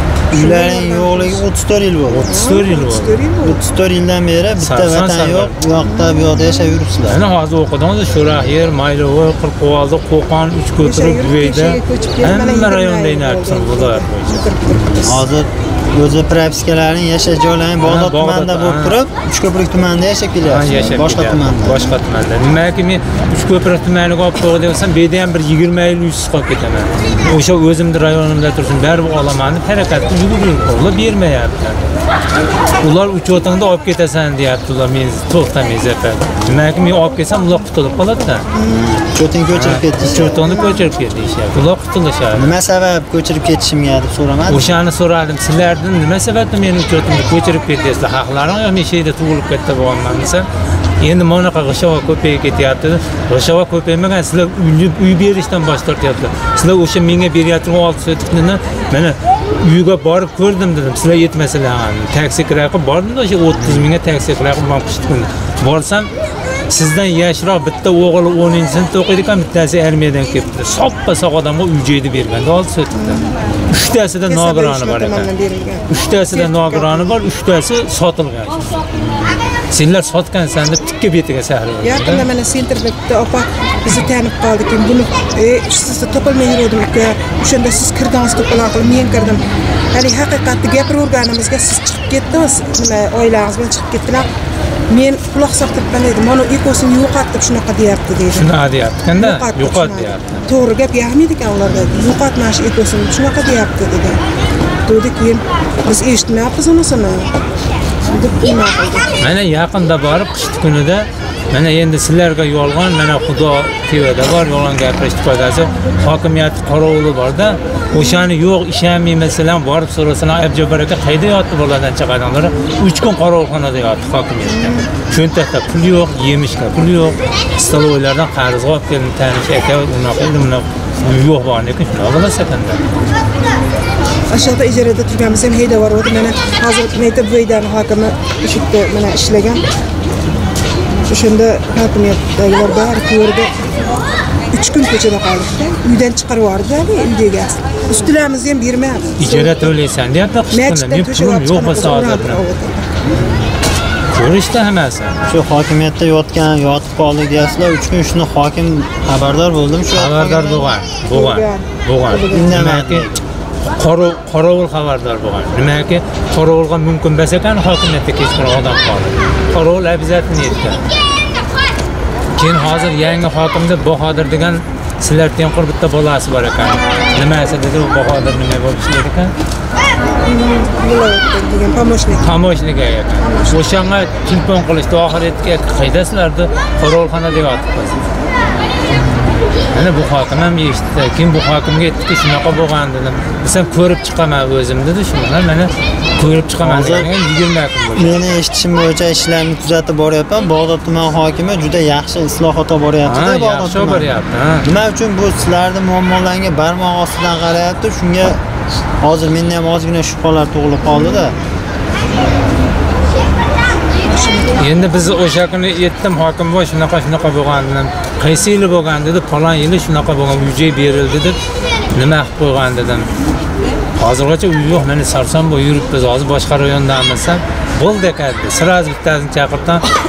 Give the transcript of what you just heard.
uylaring yo'qligi o'ttiz to'rt yil bo'ldi. O'ttiz to'rt yil bo'ldi. O'ttiz to'rt yildan beri bitta vatan yo'q bu yoqda bu yoqda yashab yuribsizlar. Mana hozir o'qidingiz sho'rahyer maylovoy qirqo'valdi qo'qon kelib, mana hamma rayonda bo'ldi. viloyat bo'yicha hozir o'zi propiskalaring yashash joylaring bog'dod tumanida bo'lib turib uchko'prik tumanida yashab Ha, kelyapsiz boshqa tumanda. boshqa tumanda. Nimaiki men uchko'prik tumaniga olib qo'ydi desam bu yerda ham bir yigirma yil uysiz qolib ketaman. O'sha o'zimni rayonimda tursin baribir olaman deb harakatni yugurib ular bermayapti ular uchyotingda olib ketasan deyapti ular men to'xtamaysiz apa nimaiki men olib kelsam ular qutulib qoladida. Cho'ting ko'chirib ketdi uchyotingni ko'chirib ket deyishyapti ular qutulishadi nima sabab ko'chirib ketishimga deb so'ramadim o'shani so'radim sizlardan nima sababdan meni uchyotimni ko'chirib ketdingizlar? Haqlaring yo'q men shu yerda tug'ilib katta bo'lganman desam endi mana bunaqa g'ishova ko'payib ketyapti. G'ishova ko'paymagan sizlar uy, berishdan bosh tortyaptilar sizlar o'sha menga berayotgan olti sotikni mana uyga borib ko'rdim dedim sizlar yetmasalar taksi kiray qilib bordimda o'sha o'ttiz mingga taksi kiray qilib man borsam sizdan yoshroq bitta o'g'li o'ninchi sinfda o'qiydi ekan bittasi armiyadan kelibdi. Soppa sog' odamga uy joyni berganda olti sotikda uchtasida nogironi bor ekan. uchtasida nogironi bor uchtasi sotilgan. Senlar sotgansan deb tikka betiga sahrayapti yaqinda mana sentrda bitta opa bizni tanib qoldi keyin buni e sizda topolmay yuruvdim uka o'shanda siz kirdingiz e'lon qilib men kirdim. Haligi haqiqatni gapiraverganimizga siz chiqib ketdingiz nima oilangiz bilan chiqib ketdilar men quloq solib dedi mana ikkosini yo'qot deb shunaqa deyapti deydi. Shunaqa deyaptikanda Yo'qot, deyapti. to'g'ri gap yaqmaydi ekan ularda yo'qot mana shu ikkosini shunaqa deyapti dedi. Dedi keyin biz eshitmayapmiz unisini deb nima qildi mana yaqinda borib qishki kunida mana endi sizlarga yolg'on mana xudo tevada bor yolg'on gapirish foydasi hokimiyat qorovuli borda. O'shani yo'q ishonmaymiz masalan borib so'rasalar abjabbar aka qayerda yotdi boladan chaqadinglar uch kun qorovulxonada yotdi hokimiyatda. Cho'ntakda pul yo'q yemishga pul yo'q. Stolovoylardan qarzga olib keldim tanish aka unaqa bunaqa. Yo'q bor lekin shunaqa bo'lasa ekanda ijarada turganimiz ham haydab bor edi mana hozir aytib bo'yidagi hokimi shu yerda mana ishlagan. O'shanda hokimiyatdagilar bari ko'rdi. Uch kun ko'chada qoldikda uydan chiqarib yubordi hali uyda egasi ustilarimizni ham bermadi ijara to'laysan deyapti qishqunda men pulim yo'q bo'lsa hozir ko'rishdi hammasi. Shu hokimiyatda yotgan yotib qoldi deyapsizlar uch kun shuni hokim xabardor bo'ldimi shu xabardor bo'lgan bo'lgan bo'lgan. qorov qorovul xabardor bo'lgan. Nimaki qorovulga mumkin bo'lsa ekan hokimiyatda kechqurun odam qoldi. Qorovul обязательно aytgan keyin hozir yangi hokimda bahodir degan sizlar tengqur bitta bolasi bor ekan. Nimasi dedi u bahodir nima bo'lib ishlaydi ekan? Degan помощник помощник ekan o'shanga telefon qilishdi oxiri aytdiki qaydasizlar deb qorovulxonada yotibmiz mana bu hokim ham eshitdi keyin bu hokimga aytdiki shunaqa bo'lgan dedim. Desam ko'rib chiqaman o'zim dedi shunaqa mana ko'rib chiqaman degan yigirma kun bo'ldi. meni eshitishim bo'yicha ishlarni kuzatib boryapman. Bog'dod tuman hokimi juda yaxshi islohot olib boryaptida yaxshi tumani. boryapti nima uchun bu sizlarni muammolaringga barmoq ostidan qarayapti? Shunga hozir menda ham ozgina shubhalar tug'ilib qoldida endi biz o'sha kuni aytdim hokim voy shunaqa shunaqa bo'lgan qaysi yili bo'lgan dedi falon yili shunaqa bo'lgan uy berildi deb nima qilib qo'ygan dedim. Hozirgacha uy yo'q mana sarson bo'lib yuribmiz hozir boshqa rayondamiz bo'ldi aka dedi сразу bittasini chaqirtan